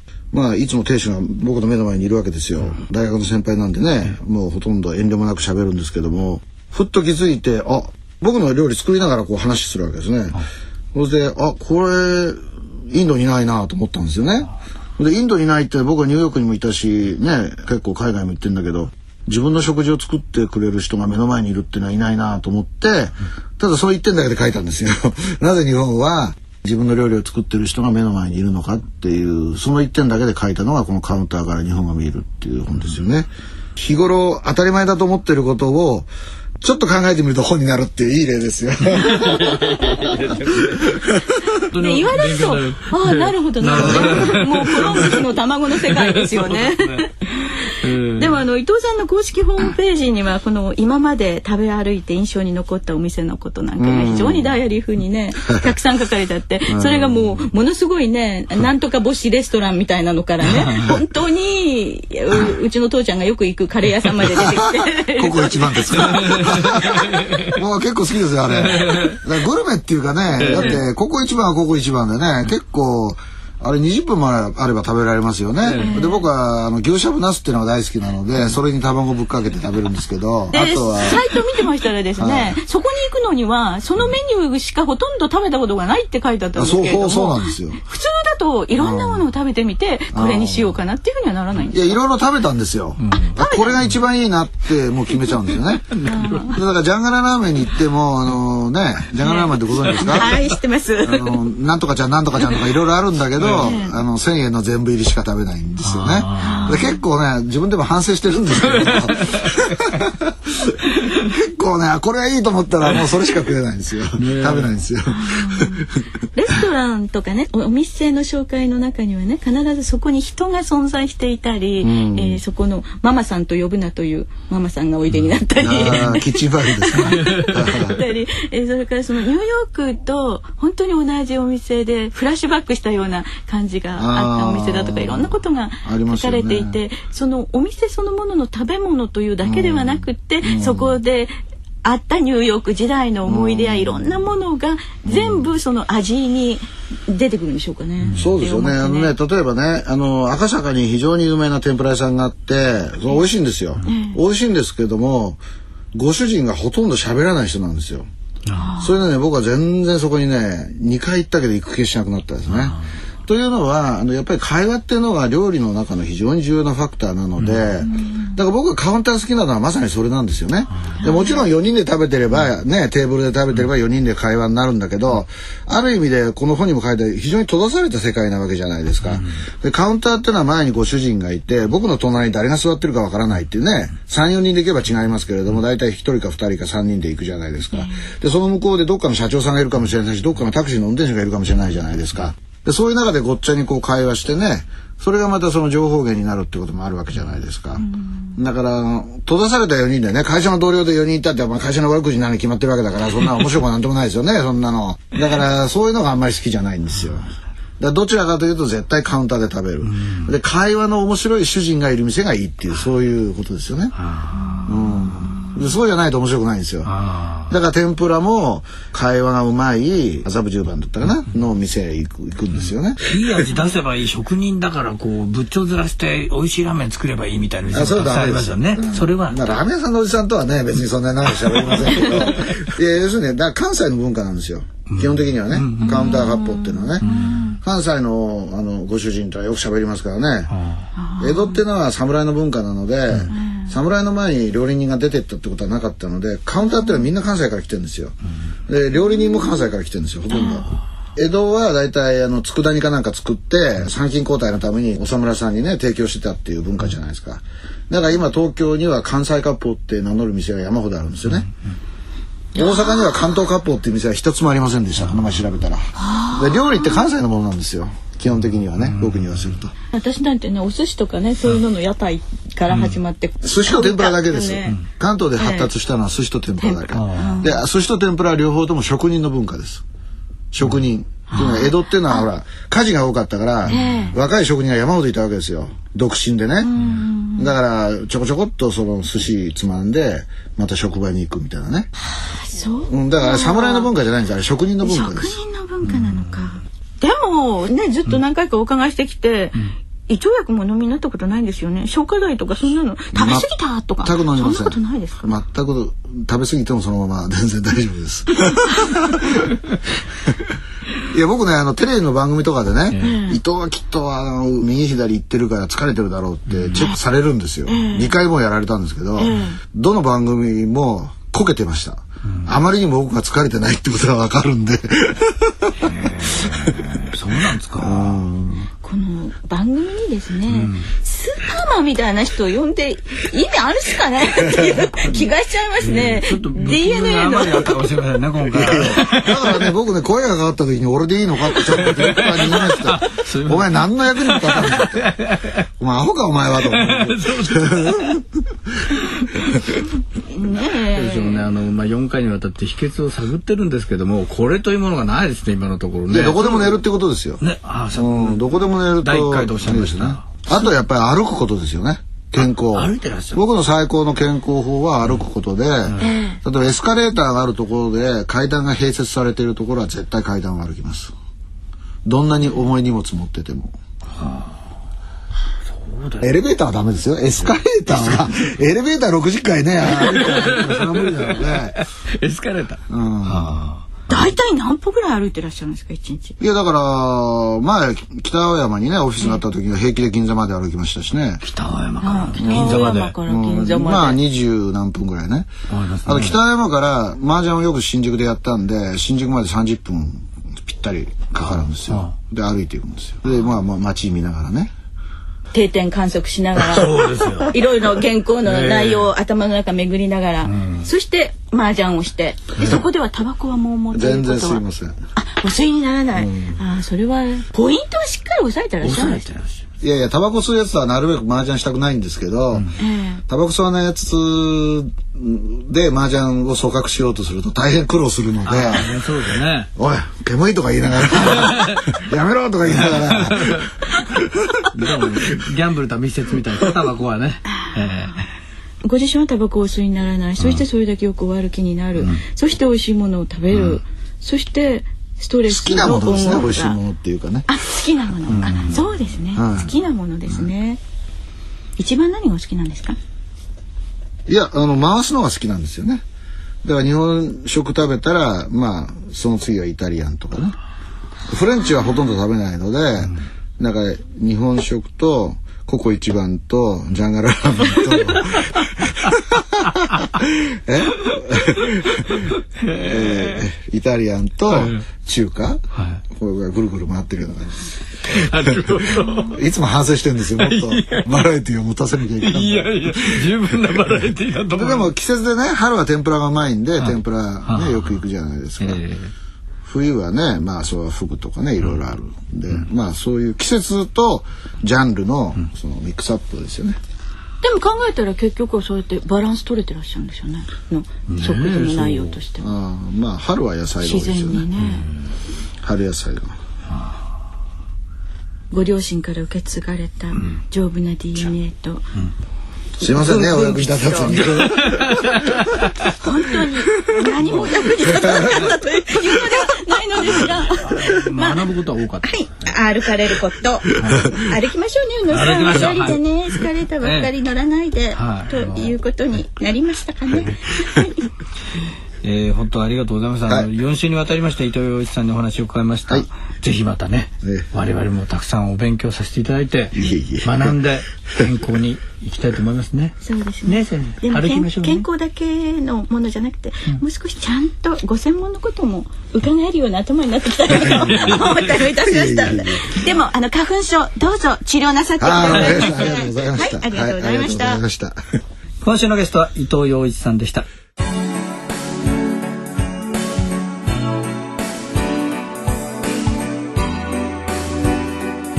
まあいつも亭主が僕の目の前にいるわけですよ、大学の先輩なんでね、もうほとんど遠慮もなく喋るんですけどもふっと気づいてあ僕の料理作りながらこう話するわけですね。それであこれインドにないなと思ったんですよね。でインドにないって僕はニューヨークにもいたしね結構海外も行ってんだけど自分の食事を作ってくれる人が目の前にいるっていうのはいないなと思って、ただそう一点だけで書いたんですよ。なぜ日本は自分の料理を作ってる人が目の前にいるのかっていうその一点だけで書いたのがこのカウンターから日本が見えるっていう本ですよね。日頃当たり前だと思ってることをちょっと考えてみると本になるっていういい例ですよ。ね、言われると、ああ、なるほどなるほど。もうコロンブスの卵の世界ですよね。でもあの伊藤さんの公式ホームページにはこの今まで食べ歩いて印象に残ったお店のことなんかが非常にダイアリー風にね たくさん書かれてあってそれがもうものすごいねなんとか母子レストランみたいなのからね本当にうちの父ちゃんがよく行くカレー屋さんまで出てきて。ここ一番ですか？もう結構好きですよあれ。グルメっていうかねだってここ一番はここ一番でね結構あれ20分もあれば食べられますよね。で僕はあの牛しゃぶナスっていうのが大好きなので、それに卵ぶっかけて食べるんですけど、あとはサイト見てましたらですね、はい、そこに行くのにはそのメニューしかほとんど食べたことがないって書いてあったんですけれども、そうそうなんですよ。普通だといろんなものを食べてみて、これにしようかなっていうふうにはならないんですいやいろいろ食べたんですよ。これが一番いいなってもう決めちゃうんですよね。だからジャンガララーメンに行ってもあのねジャンガララーメンってご存知ですか？はい知ってます。あのなんとかちゃんなんとかちゃんとかいろいろあるんだけど、あの1,000円の全部入りしか食べないんですよね。で結構ね自分でも反省してるんですけど結構ねこれはいいと思ったらもうそれしか食えないんですよ。食べないんですよ。レストランとかねお店の紹介の中にはね必ずそこに人が存在していたり、うん、えー、そこのママさんと呼ぶなというママさんがおいでになったり、うん、キッチンバイですか。えー、それからそのニューヨークと本当に同じお店でフラッシュバックしたような感じがあったお店だとかいろんなことが書かれていて、ね、そのお店そのものの食べ物というだけではなくて、うん、そこであったニューヨーク時代の思い出やいろんなものが全部その味に出てくるんでしょうかね。そうですよね。ねあのね例えばねあの赤坂に非常に有名な天ぷら屋さんがあってその美味しいんですよ。美味しいんですけどもご主人がほとんど喋らない人なんですよ。それでね僕は全然そこにね2回行ったけど行く気しなくなったですね。というのはあのやっぱり会話っていうのが料理の中の非常に重要なファクターなので、だから僕がカウンター好きなのはまさにそれなんですよね。でもちろん4人で食べてればねテーブルで食べてれば4人で会話になるんだけどある意味でこの本にも書いて非常に閉ざされた世界なわけじゃないですか。でカウンターっていうのは前にご主人がいて僕の隣に誰が座ってるかわからないっていうね34人で行けば違いますけれども大体1人か2人か3人で行くじゃないですか。でその向こうでどっかの社長さんがいるかもしれないしどっかのタクシーの運転手がいるかもしれないじゃないですか。でそういう中でごっちゃにこう会話してねそれがまたその情報源になるってこともあるわけじゃないですか。だから閉ざされた4人でね会社の同僚で4人いたって、まあ、会社の悪口になるに決まってるわけだからそんな面白くなんともないですよね そんなの。だからそういうのがあんまり好きじゃないんですよ。だどちらかというと絶対カウンターで食べる。で会話の面白い主人がいる店がいいっていうそういうことですよね。うんそうじゃないと面白くないんですよ。だから天ぷらも会話がうまい麻布十番だったかな、の店へ行く行くんですよね。いい味出せばいい職人だからこう仏頂ずらして美味しいラーメン作ればいいみたいなあそうだありますよね。それは。まあラーメン屋さんのおじさんとはね別にそんなに長く喋りませんけど、いや要するにねだ関西の文化なんですよ。基本的にはね、カウンター発砲っていうのはね、関西のあのご主人とはよく喋りますからね、江戸っていうのは侍の文化なので、侍の前に料理人が出てったってことはなかったのでカウンターってのはみんな関西から来てるんですよ。で料理人も関西から来てるんですよほとんど。江戸は大体あの佃煮かなんか作って参勤交代のためにお侍さんにね提供してたっていう文化じゃないですか。だから今東京には関西割烹って名乗る店が山ほどあるんですよね、大阪には関東割烹っていう店は一つもありませんでした名前調べたら。で料理って関西のものなんですよ基本的にはね、僕に言わせると。私なんてねお寿司とかねそういうのの屋台から始まって、寿司と天ぷらだけです、ね関東で発達したのは寿司と天ぷらだけ、で寿司と天ぷらは両方とも職人の文化です。職人、っていうのは江戸っていうのはほら火事が多かったから、若い職人が山ほどいたわけですよ。独身でね、だからちょこちょこっとその寿司つまんでまた職場に行くみたいなね、そううん、だから侍の文化じゃないんです。あれ職人の文化職です。人の文化なのか、でもねずっと何回かお伺いしてきて、胃腸薬もお飲みになったことないんですよね。消化剤とかそんなの。食べ過ぎたとか、全く飲みません。そんなことないですか、全く食べ過ぎてもそのまま全然大丈夫です。いや僕ねあのテレビの番組とかでね、伊藤はきっとあの右左行ってるから疲れてるだろうってチェックされるんですよ、2回もやられたんですけど、どの番組もこけてました、あまりにも僕が疲れてないってことがわかるんで そうなんですか。この番組にですね、スーパーマンみたいな人を呼んで意味あるっすかね？っていう気がしちゃいますね。ちょっと DNA のあまりあったかもしれませんね今回。だからね僕ね声がかかった時に俺でいいのかってちょっと言いました。お前何の役にも立たない。ってお前アホかお前はと思って ね。そのねあのまあ4回にわたって秘訣を探ってるんですけどもこれというものがないですね今のところね。どこでも寝るってことですよ、ねああそう。うん、どこでも寝ると第一回でおっしゃいましたね。あとやっぱり歩くことですよね。健康。あ歩いてらっしゃる。僕の最高の健康法は歩くことで、例えばエスカレーターがあるところで階段が併設されているところは絶対階段を歩きます。どんなに重い荷物持っててもエレベーターはダメですよエスカレーターはエレベーター60回ね歩いたらそれは無理なので、エスカレーター。うん大体何歩ぐらい歩いてらっしゃるんですか一日。いやだから前北青山にねオフィスがあった時には平気で銀座まで歩きましたしね、北青山から銀座まで。銀座まで。まあ二十何分ぐらいね。あと北山から麻雀をよく新宿でやったんで新宿まで30分ぴったりかかるんですよ。で歩いていくんですよ。でまあまあ街見ながらね。定点観測しながら。いろいろ原稿の内容を頭の中巡りながら、そして麻雀をしてでそこではタバコはもう持って全然すいません。あお吸いにならない、あそれはポイントはしっかり押さえてらっしゃるんです抑えてらっしゃる。いやいやタバコ吸うやつはなるべく麻雀したくないんですけど、タバコ吸わないやつで麻雀を組閣しようとすると大変苦労するので。ねそうね。おい、煙とか言いながら、やめろとか言いながら、でもギャンブルとは密接みたいなタバコはね。えご自身はタバコをお吸いにならない、そしてそれだけよく悪気になる、そして美味しいものを食べる、そしてストレス好きなものですね、美味しいものっていうかね。あ好きなもの、あそうですね、はい。好きなものですね、一番何がお好きなんですか？いや、あの、回すのが好きなんですよね。だから日本食食べたら、まあ、その次はイタリアンとかね。フレンチはほとんど食べないので、なんか日本食と、ココ一番と、ジャンガララーメンと、え？えーイタリアンと中華、これがぐるぐる回ってるような感じです。なるほど。いつも反省してるんですよ。もっと バラエティを持たせなきゃいけない。いやいや、十分なバラエティーだと思う。でも季節でね春は天ぷらがうまいんで、天ぷらねよく行くじゃないですか、え冬はねまあそうは服とかねいろいろあるんで、まあそういう季節とジャンルのそのミックスアップですよね。でも考えたら結局はそうやってバランス取れてらっしゃるんですよね。の食事の内容としては。あまあ春は野菜が多いですよね。ね春野菜が。ご両親から受け継がれた丈夫な DNA と、うんすいませんね、お役に立たずに。本当に何も役に立たなかったというのではないのですが、まあ、学ぶことは多かった。はい、歩かれること、歩きましょうね、宇野さん。一人でね、エスカレーターばっかり乗らないで、ということになりましたかね。えー、本当ありがとうございます。あの、4週にわたりまして伊藤洋一さんにお話を伺いました。はい、ぜひまたね、我々もたくさんお勉強させていただいて、学んで健康にいきたいと思いますね。そうですね。ねでも健、ね、健康だけのものじゃなくて、うん、もう少しちゃんとご専門のことも伺えるような頭になってきたらと思ったりいたしました。でもあの花粉症どうぞ治療なさってください。ありがとうございました。はい、ありがとうございました。今週のゲストは伊藤洋一さんでした。